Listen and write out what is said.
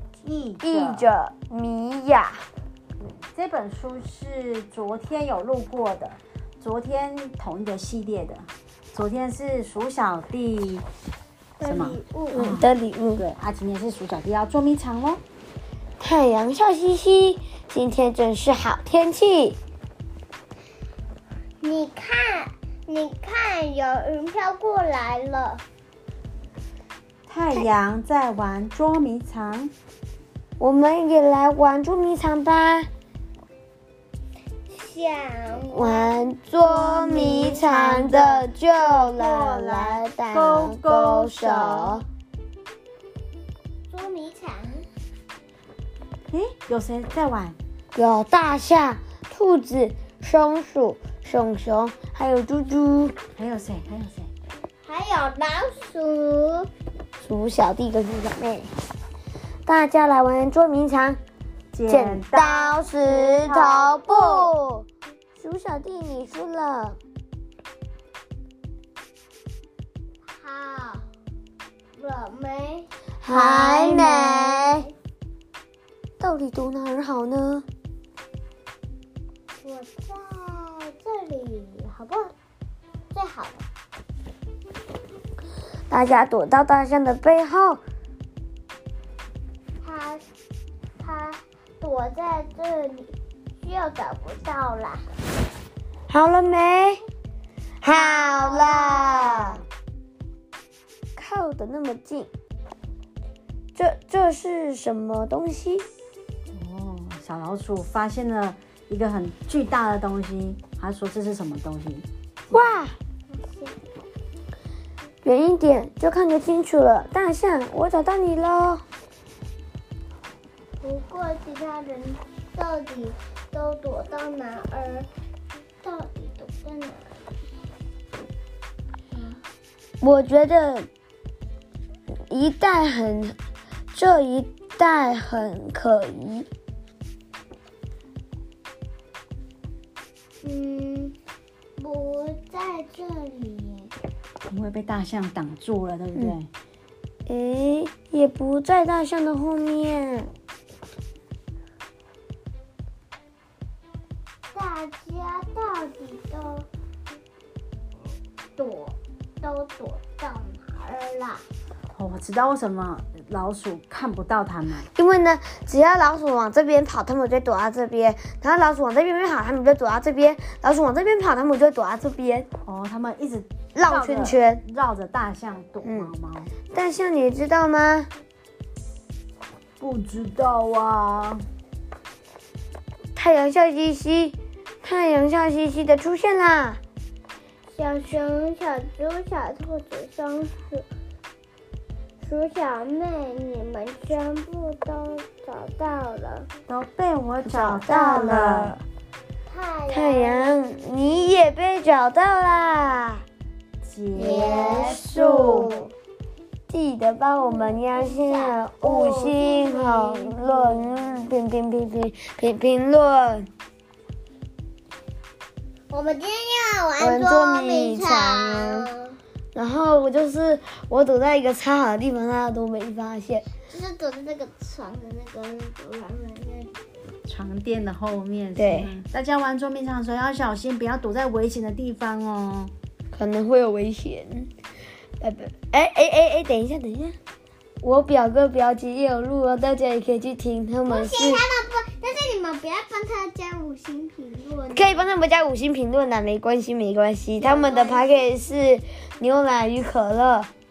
译译者米雅。这本书是昨天有录过的，昨天同一个系列的，昨天是鼠小弟什么？你的礼物。对啊，今天是鼠小弟要捉迷藏喽。太阳笑嘻嘻，今天真是好天气。你看，你看，有云飘过来了。太阳在玩捉迷藏，我们也来玩捉迷藏吧。想玩捉迷藏的就来打勾勾手，捉迷藏，诶，有谁在玩？有大象、兔子、松鼠、熊熊，还有猪猪。还有谁？还有谁？还有老鼠。鼠小弟跟鼠小妹，大家来玩捉迷藏，剪刀石头布。鼠小弟，你输了。好，我没还没。到底读哪儿好呢？我在这里，好不好？最好了。大家躲到大象的背后，他他躲在这里，又找不到啦。好了没？好了。靠得那么近，这这是什么东西？哦，小老鼠发现了一个很巨大的东西，他说这是什么东西？哇，远一点就看得清楚了。大象，我找到你喽！不过其他人到底都躲到哪儿？到底躲在哪儿？我觉得一代很，这一代很可疑。嗯，不在这里耶。因为被大象挡住了，对不对？诶，也不在大象的后面。大家到底都躲都躲到哪儿啦？哦，我知道为什么老鼠看不到它们，因为呢，只要老鼠往这边跑，它们就躲到这边；然后老鼠往这边跑，它们就躲到这边；老鼠往这边跑，它们就躲到这边，哦，它们一直绕圈圈。绕着大象躲嗯猫猫。大象，你知道吗？不知道啊，太阳笑嘻嘻，太阳笑嘻嘻的出现啦！小熊、小猪、小兔子、松鼠、鼠小妹，你们全部都找到了。都被我找到了。太太阳，你也被找到啦！结束。记得帮我们压下五星好论评评评评评评论。我们今天要玩玩捉捉迷迷藏藏，啊然后我就是我躲在一个超好的地方，大家都没发现。啊就是躲在那个床的那个软软的。床垫的后面。对是吗，大家玩捉迷藏的时候要小心，不要躲在危险的地方哦。可能会有危险。拜拜。哎哎哎哎，等一下，等一下，我表哥表姐也有录哦，大家也可以去听，他们是谢谢他们不，但是你们不要帮他加五星评论。可以帮他们加五星评论的，没关系，没关系。他们的 p a c k 是牛奶与可乐，